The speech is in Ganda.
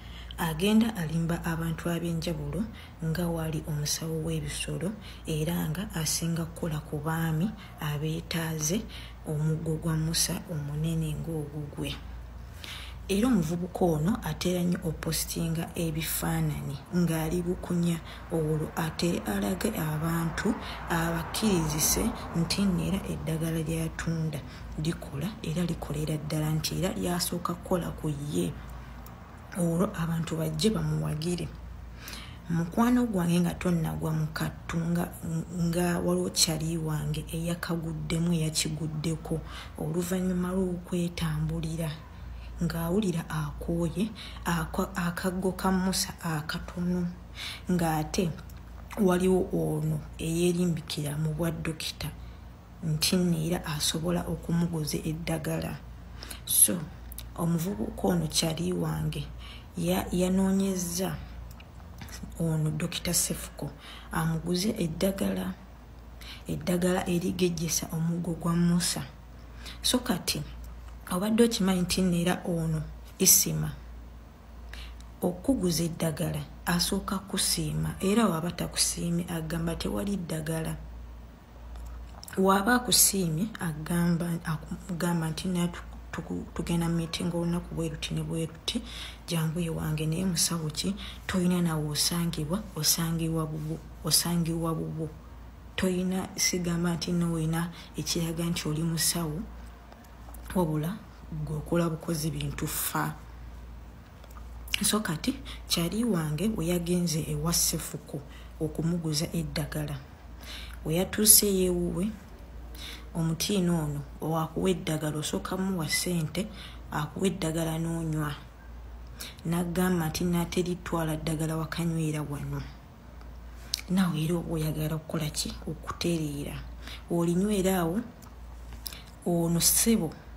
Agenda alimba abantu ab'enjawulo nga waali omusawo w'ebisolo era nga asinga kukola ku baami abeetaaze omuggo gwa musa omunene ng'ogugwe era omuvubuka ono ateera nnyo opositinga ebifaananyi ng'ali bukunya olwo ate alage abantu abakkirizise nti neera eddagala lyatunda likola era likolera ddala nti era lyasooka kukola ku ye. Olwo abantu bajje bamuwagire. Mukwano gwange nga tonnagwa mukattu nga waliwo kyali wange eyakaguddemu eyakiguddeko. Oluvannyuma lw'okwetambulira ng'awulira akooye akaggo ka musa akatono. Ng'ate waliwo ono eyeerimbikira mu bwa dokita nti neera asobola okumuguza eddagala. So omuvubuka ono kyali wange yanoonyeza ono dokita sefuko amuguze eddagala eddagala erigejjesa omuggo gwa musa. So kati obadde okimanyi nti neera ono isima. Okuguza eddagala asooka kusiima era waaba takusiimye agamba tewali ddagala waaba akusiimye agamba nti tugenda mumitinga olunaku bweruti ne bweruti janguye wange naye musawo ki? Tolina nawe osangibwa osangibwa bubwo osangibwa bubwo tolina sigamba nti noolina ekiraga nti oli musawo wabula gweokola bukozi bintu fa. So kati kyali wange weyagenze ewa sefuko okumuguza eddagala. Weyatuuse yeewuwe omutiino ono owakuwa eddagala osookamuwa ssente akuwa eddagala n'onywa. N'agamba nti naateritwala ddagala wakanywera wano. Naawe era oba oyagala okukola ki? Okutereera. Olinywera awo ono ssebo